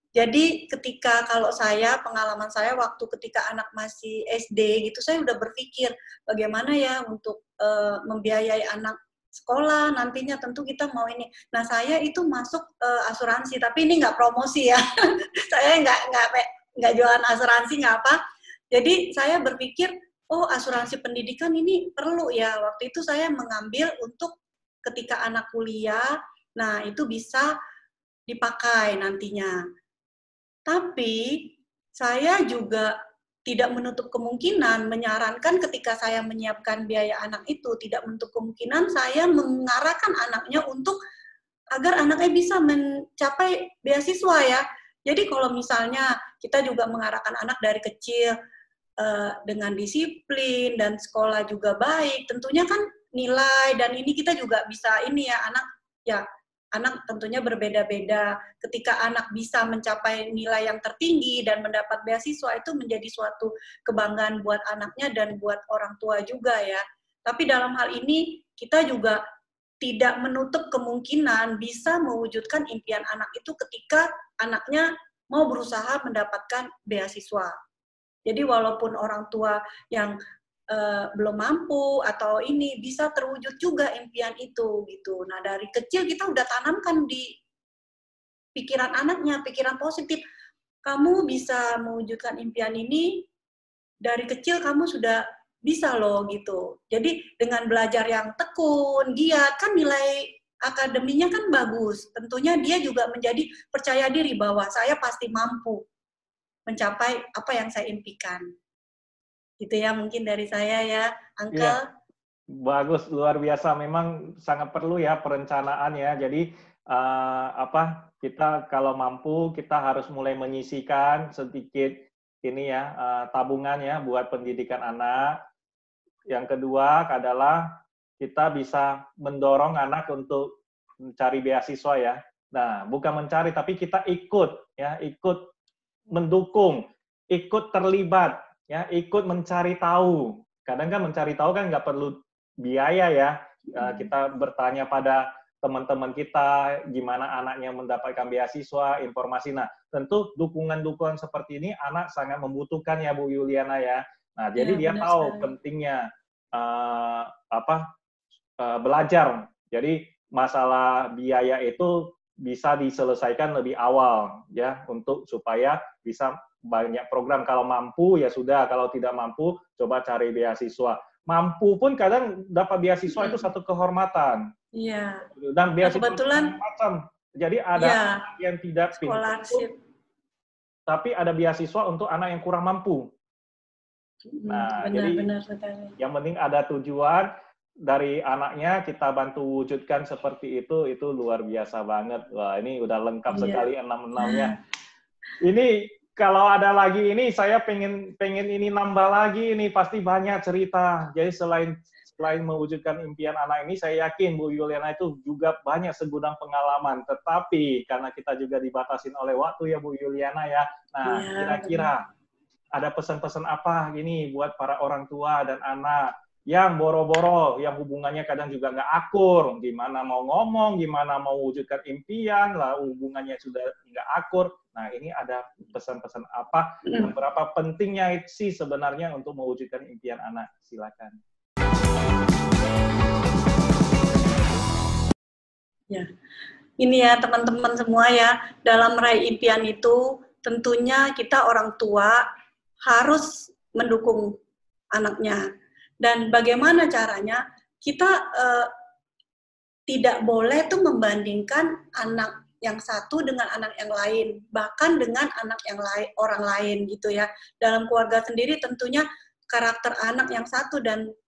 Jadi ketika kalau saya pengalaman saya waktu ketika anak masih SD gitu saya udah berpikir bagaimana ya untuk uh, membiayai anak sekolah nantinya tentu kita mau ini. Nah saya itu masuk uh, asuransi tapi ini nggak promosi ya. saya nggak nggak nggak jualan asuransi nggak apa. Jadi saya berpikir oh asuransi pendidikan ini perlu ya. Waktu itu saya mengambil untuk ketika anak kuliah, nah itu bisa dipakai nantinya. Tapi saya juga tidak menutup kemungkinan menyarankan ketika saya menyiapkan biaya anak itu tidak menutup kemungkinan saya mengarahkan anaknya untuk agar anaknya bisa mencapai beasiswa ya. Jadi kalau misalnya kita juga mengarahkan anak dari kecil uh, dengan disiplin dan sekolah juga baik, tentunya kan nilai dan ini kita juga bisa ini ya anak ya anak tentunya berbeda-beda. Ketika anak bisa mencapai nilai yang tertinggi dan mendapat beasiswa itu menjadi suatu kebanggaan buat anaknya dan buat orang tua juga ya. Tapi dalam hal ini kita juga tidak menutup kemungkinan bisa mewujudkan impian anak itu ketika anaknya mau berusaha mendapatkan beasiswa. Jadi walaupun orang tua yang uh, belum mampu atau ini bisa terwujud juga impian itu gitu. Nah dari kecil kita udah tanamkan di pikiran anaknya pikiran positif. Kamu bisa mewujudkan impian ini dari kecil kamu sudah bisa loh gitu. Jadi dengan belajar yang tekun, giat kan nilai akademinya kan bagus. Tentunya dia juga menjadi percaya diri bahwa saya pasti mampu mencapai apa yang saya impikan. Gitu ya mungkin dari saya ya, Uncle. Ya, bagus, luar biasa. Memang sangat perlu ya perencanaan ya. Jadi uh, apa kita kalau mampu kita harus mulai menyisikan sedikit ini ya uh, tabungan ya buat pendidikan anak. Yang kedua adalah kita bisa mendorong anak untuk mencari beasiswa ya. Nah, bukan mencari tapi kita ikut ya, ikut mendukung, ikut terlibat, ya, ikut mencari tahu. Kadang kan mencari tahu kan nggak perlu biaya ya. Hmm. Kita bertanya pada teman-teman kita gimana anaknya mendapatkan beasiswa, informasi. Nah, tentu dukungan-dukungan seperti ini anak sangat membutuhkan ya Bu Yuliana ya. Nah, jadi ya, dia tahu sekali. pentingnya uh, apa uh, belajar. Jadi masalah biaya itu bisa diselesaikan lebih awal ya untuk supaya bisa banyak program kalau mampu ya sudah. Kalau tidak mampu coba cari beasiswa. Mampu pun kadang dapat beasiswa hmm. itu satu kehormatan. Iya. Dan beasiswa nah, kebetulan macam jadi ada ya, yang tidak pintar tapi ada beasiswa untuk anak yang kurang mampu. Hmm, nah benar, jadi benar, yang penting ada tujuan dari anaknya kita bantu wujudkan seperti itu itu luar biasa banget. Wah ini udah lengkap yeah. sekali enam enamnya ini kalau ada lagi ini saya pengen pengen ini nambah lagi ini pasti banyak cerita. Jadi selain selain mewujudkan impian anak ini saya yakin Bu Yuliana itu juga banyak segudang pengalaman. Tetapi karena kita juga dibatasin oleh waktu ya Bu Yuliana ya nah iya, kira-kira ada pesan-pesan apa ini buat para orang tua dan anak yang boro-boro, yang hubungannya kadang juga nggak akur, gimana mau ngomong, gimana mau wujudkan impian, lah hubungannya sudah nggak akur. Nah ini ada pesan-pesan apa, dan berapa pentingnya sih sebenarnya untuk mewujudkan impian anak? Silakan. Ya, ini ya teman-teman semua ya, dalam meraih impian itu tentunya kita orang tua harus mendukung anaknya. Dan bagaimana caranya? Kita eh, tidak boleh tuh membandingkan anak yang satu dengan anak yang lain, bahkan dengan anak yang lain orang lain gitu ya. Dalam keluarga sendiri tentunya karakter anak yang satu dan